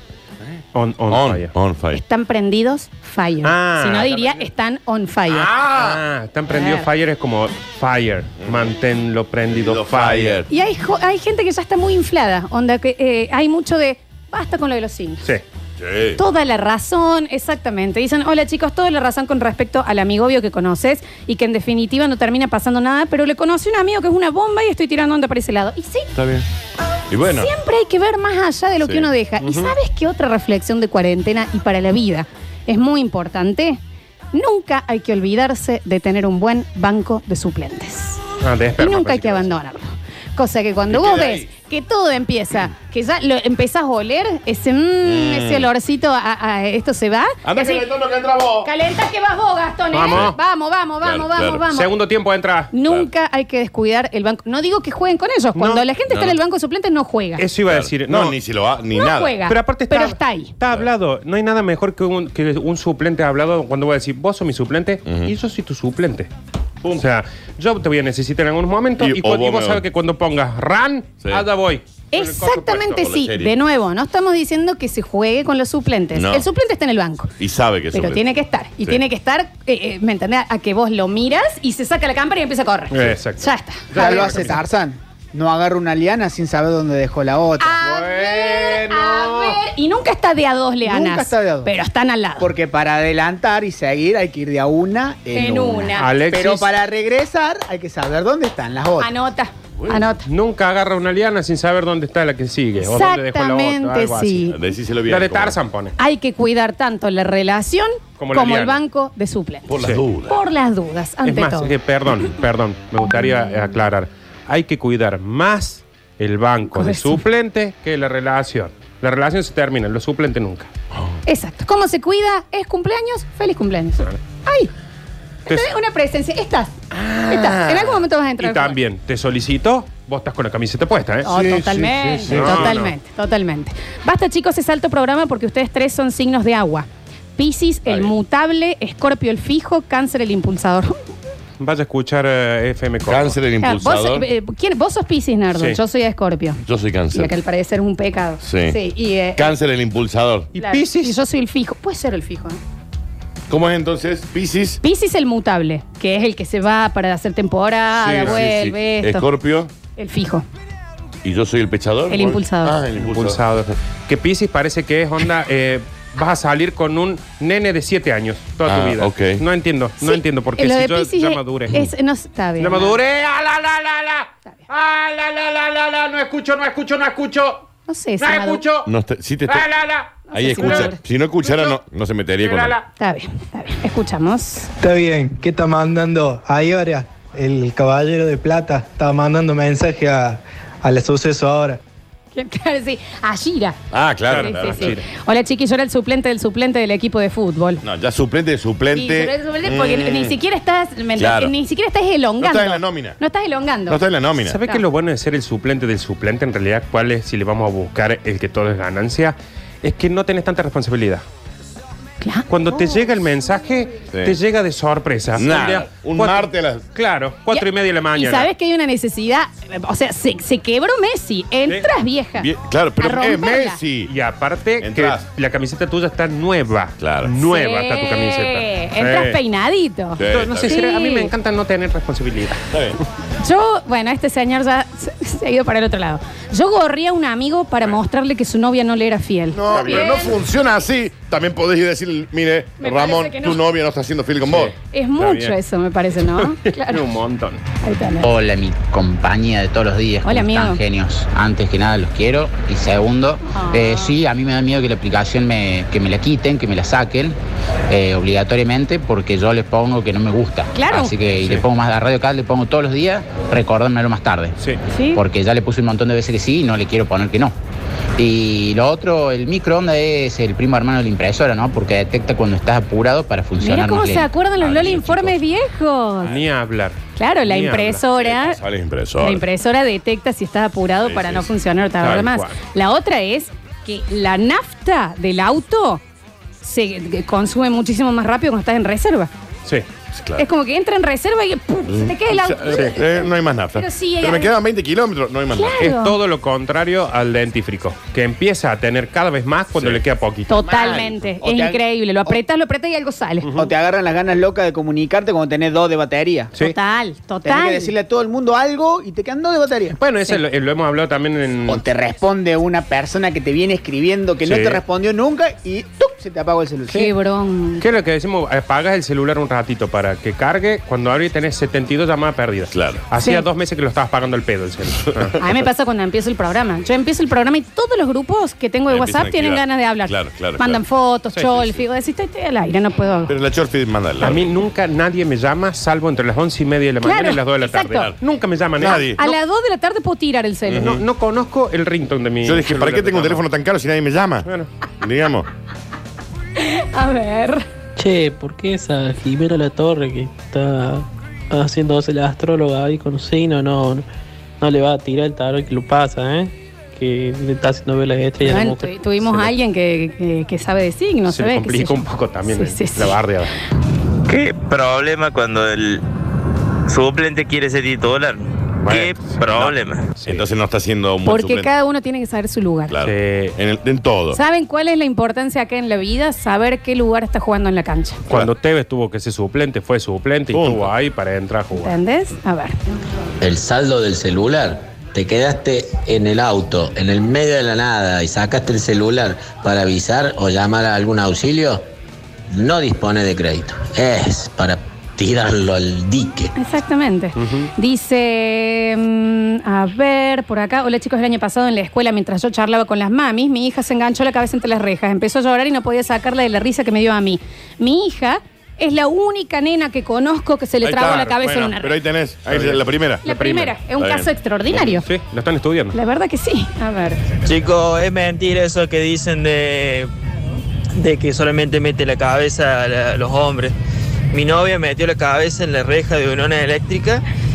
On, on, On, fire. on fire. Están prendidos fire. Ah, si no está diría, prendido. están on fire. Ah, están prendidos Eh. fire, es como fire. Manténlo prendido Mm. Prendido fire. fire. Y hay, jo- hay gente que ya está muy inflada, onda que eh, hay mucho de basta con lo de los signos. Sí. Sí. Toda la razón, exactamente. Dicen, hola chicos, toda la razón con respecto al amigobio que conoces y que en definitiva no termina pasando nada, pero le conocí a un amigo que es una bomba y estoy tirando onda para ese lado. Y sí, Está bien. Y bueno, siempre hay que ver más allá de lo Sí. que uno deja. ¿Y sabes qué otra reflexión de cuarentena y para la vida es muy importante? Nunca hay que olvidarse de tener un buen banco de suplentes. Ah, de Y esperma, nunca hay parece que abandonarlo. Cosa que cuando Que vos quede ves ahí. que todo Mm. empieza, que ya lo empezás a oler, ese, mm, ese olorcito a, a esto se va. anda decís, que tono que entra vos. Calenta que vas vos, Gastón. ¿eh? Vamos. vamos, vamos, Claro, vamos, vamos, claro. vamos. Segundo tiempo entra. Nunca hay que descuidar el banco. No digo que jueguen con ellos. Cuando No, la gente está en no. el banco de suplentes, no juega. Eso iba a decir. no, ni si lo ha, ni No nada. juega. Pero aparte está, Pero está ahí. hablado. No hay nada mejor que un, que un suplente hablado cuando voy a decir, vos sos mi suplente y yo soy tu suplente. O sea, yo te voy a necesitar en algunos momentos y, Y- o cuando- y vos vos me sabes vas. que cuando pongas run, Sí. allá voy. Exactamente Con el sí. sheriff. De nuevo, no estamos diciendo que se juegue con los suplentes. No. El suplente está en el banco. Y sabe que es Pero suplente. tiene que estar. Y Sí. tiene que estar, eh, eh, ¿me entendés? A que vos lo miras y se saca la cámara y empieza a correr. Exacto. Ya está. Ya lo hace Tarzán. No agarra una liana sin saber dónde dejó la otra. A ver, Ah, Bueno. a ver. Y nunca está de a dos, Leanas. Nunca está de a dos. Pero están al lado. Porque para adelantar y seguir hay que ir de a una en, En una. Alexis Pero para regresar hay que saber dónde están las otras. Anota, anota. nunca agarra una liana sin saber dónde está la que sigue o dónde dejó la otra. Exactamente algo así. sí. Decíselo bien. La de como- Tarzan pone. Hay que cuidar tanto la relación Como como, la el liana. banco de suplentes. Por las Sí. dudas. Por las dudas, Es ante más, todo. es que, perdón, perdón, me gustaría aclarar. Hay que cuidar más el banco de Correcto. suplentes que la relación. La relación se termina, los suplentes nunca. Exacto. ¿Cómo se cuida? ¿Es cumpleaños? Feliz cumpleaños. ¡Ay! Entonces- Ah. Tenés una presencia. Estás. Estás. En algún momento vas a entrar. Y al juego. también, te solicito, vos estás con la camiseta puesta, ¿eh? Oh, totalmente, sí, sí, sí. No, totalmente, totalmente. Basta, chicos, es alto programa porque ustedes tres son signos de agua. Piscis, el bien. mutable, Escorpio, el fijo, Cáncer, el impulsador. Vaya a escuchar eh, FM Coco. Cáncer Ah, el Vos, impulsador. eh, ¿quién- vos sos Piscis, Nardo. Sí. Yo soy Escorpio. Yo soy Y que al cáncer. parecer es un pecado. Sí. y, eh, Cáncer el impulsador. Y claro, Piscis. y yo soy el fijo. Puede ser el fijo. ¿eh? ¿Cómo es entonces? Piscis. Piscis, el mutable, que es el que se va para hacer temporada, vuelve. Ah, esto. Escorpio. El fijo. Y yo soy el pechador. El ¿Por- impulsador. Ah, el impulsador. Impulsado. Que Pisces parece que es onda. eh, vas a salir con un nene de 7 años toda tu Ah, vida. ok. No entiendo, no Sí, Eh, entiendo por qué. lo Si de yo Piscis ya es- madure. es- no está bien. Ya madure. ¡Ah, la, la, la, la! Está bien. ¡Ah, la, la, la, la, la! No escucho, no escucho, no escucho. No sé, No si madu- escucho. No está- sí te está- ¡Ah, la, la! Ahí sé si escucha. madure. Si no escuchara, no, no se metería con La, él. la. Está bien, está bien. Escuchamos. Está bien, ¿qué está mandando? Ahí ahora el caballero de plata está mandando mensaje a, al suceso ahora. Claro, sí. A Shira. Ah, claro. Sí, claro, sí, sí. claro. Hola, chiqui, yo era el suplente del suplente del equipo de fútbol. No, ya suplente de Sí, yo suplente. era el suplente porque Mm. ni siquiera estás, ¿me entendés? Claro. ni siquiera estás elongando. No estás en la nómina. No estás elongando. No está en la nómina. ¿Sabes qué es lo bueno de ser el suplente del suplente? En realidad, ¿cuál es? Si le vamos a buscar el que todo es ganancia, es que no tenés tanta responsabilidad. Claro. Cuando te llega el mensaje, Sí. te llega de sorpresa. Nah, En realidad, un cuatro- martes a las- Claro, cuatro y media de la mañana. Y sabes que hay una necesidad. O sea, se, se quebró Messi. Entras Sí. vieja. Bien, claro, pero A es romperla. Messi. Y aparte, Entrás. que la camiseta tuya está nueva. Claro. Nueva Sí. está tu camiseta. Entras Sí. peinadito. Sí, No, no está sé, bien. será- a mí Sí. me encanta no tener responsabilidad. Está bien. Yo, bueno, este señor ya se- se ha ido para el otro lado. Yo gorré a un amigo para mostrarle que su novia no le era fiel. No, pero no funciona así. También podés ir a decir, mire, Me Ramón, parece que tu no. novia no está haciendo fil con vos. Es mucho bien. eso, me parece, ¿no? Claro. Un montón. Ahí está, ¿no? Hola, mi compañía de todos los días. Hola, ¿Cómo están, amigo. genios. Antes que nada los quiero. Y segundo, Ah. eh, sí, a mí me da miedo que la aplicación me, que me la quiten, que me la saquen eh, obligatoriamente, porque yo les pongo que no me gusta. Claro. Así que y Sí. le pongo más a Radio Cat, le pongo todos los días, recordármelo más tarde. Sí. Sí. Porque ya le puse un montón de veces que sí y no le quiero poner que no. Y lo otro, el microondas es el primo hermano de la impresora, ¿no? Porque detecta cuando estás apurado para funcionar. Mira más cómo se lento. acuerdan los Ah, Lola bien, informes chicos. viejos. Ni hablar. Claro, la Ni hablar. impresora. Sale La impresor. impresora detecta si estás apurado Sí, para sí, no sí. funcionar tarde Tal más. cual. La otra es que la nafta del auto se que consume muchísimo más rápido cuando estás en reserva. Sí. Claro. Es como que entra en reserva y ¡pum! se te queda el auto. Sí, eh, no hay más nafta. Pero sí, hay- me quedan 20 kilómetros, no hay más Claro. nafta. Es todo lo contrario al dentífrico, que empieza a tener cada vez más cuando Sí. le queda poquito. Totalmente. O es te ag- increíble. Lo apretas, lo apretas y algo sale. O te agarran las ganas locas de comunicarte cuando tenés dos de batería. Sí. Total, Tenés total. que decirle a todo el mundo algo y te quedan dos de batería. Bueno, eso lo, eh, lo hemos hablado también en... O te responde una persona que te viene escribiendo que no Mm. Sí. te respondió nunca y ¡tup! se te apagó el celular. Qué bronca. ¿Qué es lo que decimos? Apagas el celular un ratito para que cargue. Cuando abres tenés 72 llamadas perdidas. Claro. Hacía Sí. dos meses que lo estabas pagando el pedo el celular. A mí me pasa cuando empiezo el programa. Yo empiezo el programa y todos los grupos que tengo de Empiezan WhatsApp tienen actividad. ganas de hablar. Claro, claro, Mandan fotos, Sí, sí, chol, sí. figo. Decís, estoy, estoy al aire, no puedo. Pero la Chorfi, mándala. A mí nunca nadie me llama, salvo entre las once y media de la mañana Claro, y las 2 de la exacto. tarde. Nunca me llama Nadie. A las 2 de la tarde puedo tirar el celu. No, no conozco el ringtone de mi. Yo dije, ¿para celular qué de tengo un cama? teléfono tan caro si nadie me llama? Bueno. Digamos. A ver. Che, ¿por qué esa Jimena La Torre que está haciéndose la astróloga ahí con un signo no, no le va a tirar el tarot que lo pasa, eh? Que le está haciendo ver las estrellas. a la Bueno, mujer. tu- tuvimos Se a le- alguien que, que- que sabe de signos, Se ¿sabes? le Qué sé yo. complica un poco también Sí, sí, sí. la bardeada. ¿Qué problema cuando el suplente quiere ser titular? ¿Qué Bueno, problema? Sí. Entonces no está siendo un buen Porque suplente. cada uno tiene que saber su lugar. Claro. Sí. En, el- en todo. ¿Saben cuál es la importancia acá en la vida? Saber qué lugar está jugando en la cancha. Cuando Tevez tuvo que ser suplente, fue suplente y Punto. estuvo ahí para entrar a jugar. ¿Entendés? A ver. El saldo del celular. Te quedaste en el auto, en el medio de la nada, y sacaste el celular para avisar o llamar a algún auxilio. No dispone de crédito. Es para tirarlo al dique. Exactamente. Dice, mm, a ver, por acá, hola chicos, el año pasado en la escuela, mientras yo charlaba con las mamis, mi hija se enganchó la cabeza entre las rejas, empezó a llorar y no podía sacarla de la risa que me dio a mí. Mi hija es la única nena que conozco que se le Ahí trabó está. la cabeza Bueno, en una Pero ahí reja. tenés. Ahí es la primera. La primera, es un Está caso bien. extraordinario. Sí, lo están estudiando. La verdad que sí. A ver. Chicos, es mentira eso que dicen de, de que solamente mete la cabeza a la- los hombres. Mi novia metió la cabeza en la reja de una ona eléctrica